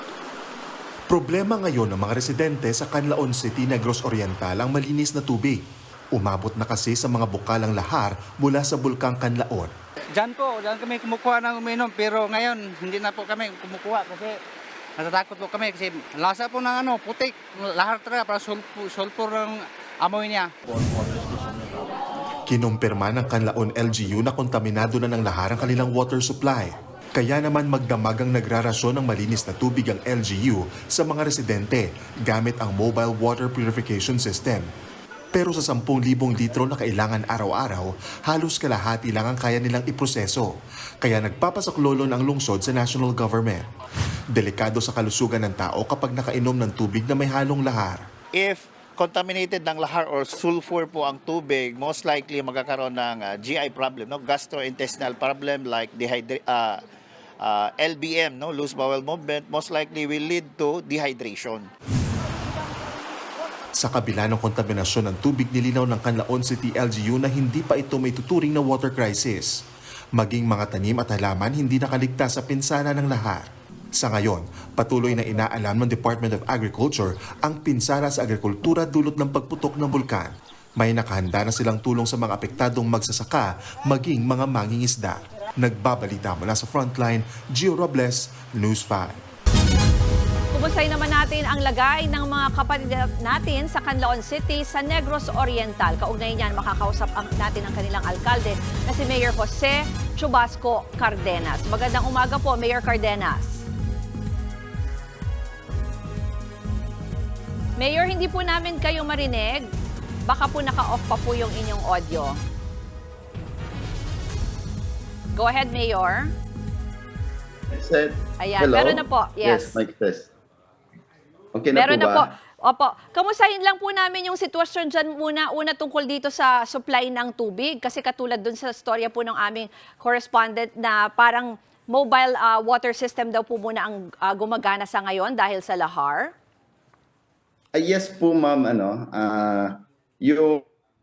Problema ngayon ng mga residente sa Canlaon City, Negros Oriental ang malinis na tubig. Umabot na kasi sa mga bukalang lahar mula sa Bulkang Canlaon. Diyan po, diyan kami kumukuha ng uminom pero ngayon hindi na po kami kumukuha kasi natatakot po kami kasi lasa po ng ano, putik, lahar talaga para sulpur, sulpur ng amoy niya. Kinumpirma ng Canlaon LGU na kontaminado na ng lahar ang kanilang water supply. Kaya naman magdamagang nagrarasyon ng malinis na tubig ang LGU sa mga residente gamit ang mobile water purification system. Pero sa 10,000 litro na kailangan araw-araw, halos kalahati lang ang kaya nilang iproseso. Kaya nagpapasaklolo ng lungsod sa national government. Delikado sa kalusugan ng tao kapag nakainom ng tubig na may halong lahar. if contaminated ng lahar or sulfur po ang tubig, most likely magkakaroon ng uh, GI problem, no? gastrointestinal problem like dehydra- uh, uh, LBM, no? loose bowel movement, most likely will lead to dehydration. Sa kabila ng kontaminasyon ng tubig nilinaw ng Canlaon City LGU na hindi pa ito may tuturing na water crisis. Maging mga tanim at halaman hindi nakaligtas sa pinsala ng lahar. Sa ngayon, patuloy na inaalam ng Department of Agriculture ang pinsala sa agrikultura dulot ng pagputok ng bulkan. May nakahanda na silang tulong sa mga apektadong magsasaka, maging mga mangingisda. Nagbabalita mula sa frontline, Gio Robles, News 5. Kumusay naman natin ang lagay ng mga kapatid natin sa Canlaon City sa Negros Oriental. Kaugnay niyan, makakausap natin ang kanilang alkalde na si Mayor Jose Chubasco Cardenas. Magandang umaga po, Mayor Cardenas. Mayor, hindi po namin kayo marinig. Baka po naka-off pa po yung inyong audio. Go ahead, Mayor. Set. Ayan, Hello? meron na po. Yes. mic test. Okay na Meron po na ba? po. Opo. Kamustahin lang po namin yung sitwasyon dyan muna. Una tungkol dito sa supply ng tubig. Kasi katulad dun sa storya po ng aming correspondent na parang mobile ah, water system daw po muna ang ah, gumagana sa ngayon dahil sa lahar. Ah, yes po ma'am, ano, ah, yung,